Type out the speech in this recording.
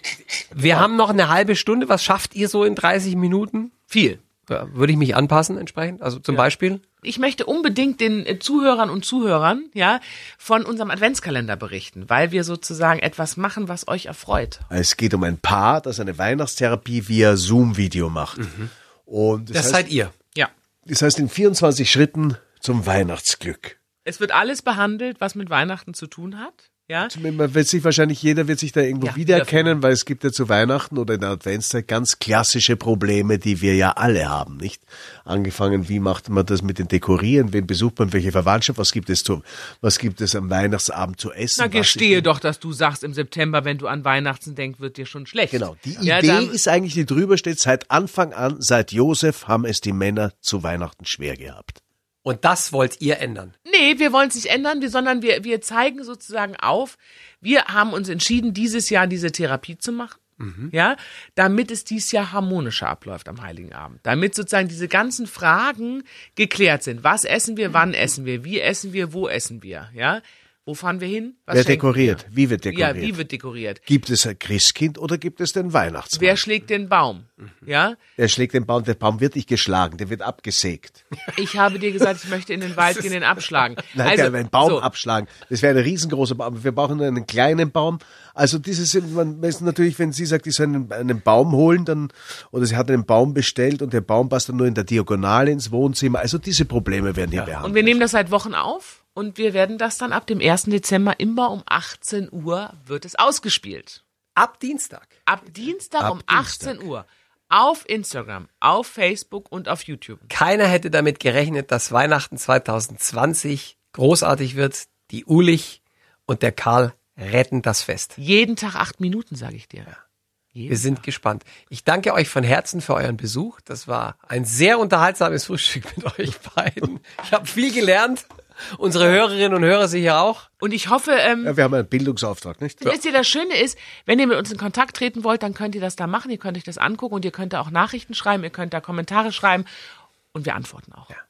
Wir haben noch eine halbe Stunde. Was schafft ihr so in 30 Minuten? Viel. Ja, würde ich mich anpassen entsprechend? Also zum Beispiel? ich möchte unbedingt den äh, Zuhörern und Zuhörern ja von unserem Adventskalender berichten, weil wir sozusagen etwas machen, was euch erfreut. Es geht um ein Paar, das eine Weihnachtstherapie via Zoom-Video macht. Und das, heißt, ihr. Ja. das heißt, in 24 Schritten zum Weihnachtsglück. Es wird alles behandelt, was mit Weihnachten zu tun hat. Ja. Man wird sich wahrscheinlich, jeder wird sich da irgendwo Ja, wiedererkennen, weil es gibt ja zu Weihnachten oder in der Adventszeit ganz klassische Probleme, die wir ja alle haben, nicht? Angefangen, wie macht man das mit den Dekorieren? Wen besucht man? Welche Verwandtschaft? Was gibt es zum, was gibt es am Weihnachtsabend zu essen? Na, Was gestehe doch, dass du sagst, im September, wenn du an Weihnachten denkst, wird dir schon schlecht. Genau, die ja, Idee dann, ist eigentlich, die drüber steht, seit Anfang an, seit Josef haben es die Männer zu Weihnachten schwer gehabt. Und das wollt ihr ändern. Nee, wir wollen es nicht ändern, wir, sondern wir, wir zeigen sozusagen auf, wir haben uns entschieden, dieses Jahr diese Therapie zu machen. Mhm. Ja, damit es dieses Jahr harmonischer abläuft am Heiligen Abend. Damit sozusagen diese ganzen Fragen geklärt sind. Was essen wir, wann essen wir, wie essen wir, wo essen wir, ja? Wo fahren wir hin? Was Wer schenken dekoriert? Wie wird Wir? Ja, dekoriert? wie wird dekoriert? gibt es ein Christkind oder gibt es den Weihnachtsmann? Wer schlägt den Baum? Mhm. Ja? Er schlägt den Baum, der Baum wird nicht geschlagen, der wird abgesägt. Ich habe dir gesagt, ich möchte in den Wald gehen, den abschlagen. Also, Nein, der wird einen Baum so. abschlagen. Das wäre ein riesengroßer Baum. Wir brauchen nur einen kleinen Baum. Also dieses, sind- man ist natürlich, wenn sie sagt, ich soll einen, einen Baum holen, dann oder sie hat einen Baum bestellt und der Baum passt dann nur in der Diagonale ins Wohnzimmer. Also diese Probleme werden hier Und behandelt. wir nehmen das seit Wochen auf und wir werden das dann ab dem 1. Dezember immer um 18 Uhr wird es ausgespielt. Ab Dienstag. Ab Dienstag Ab um 18 Uhr auf Instagram, auf Facebook und auf YouTube. Keiner hätte damit gerechnet, dass Weihnachten 2020 großartig wird. Die Ulich und der Karl retten das Fest. Jeden Tag acht Minuten, sage ich dir. Wir sind gespannt. Ich danke euch von Herzen für euren Besuch. Das war ein sehr unterhaltsames Frühstück mit euch beiden. Ich habe viel gelernt. Unsere Hörerinnen und Hörer sicher auch. Und ich hoffe, ähm, Ja, wir haben einen Bildungsauftrag, nicht? wisst ihr, das Schöne ist, wenn ihr mit uns in Kontakt treten wollt, dann könnt ihr das da machen, ihr könnt euch das angucken und ihr könnt da auch Nachrichten schreiben, ihr könnt da Kommentare schreiben und wir antworten auch.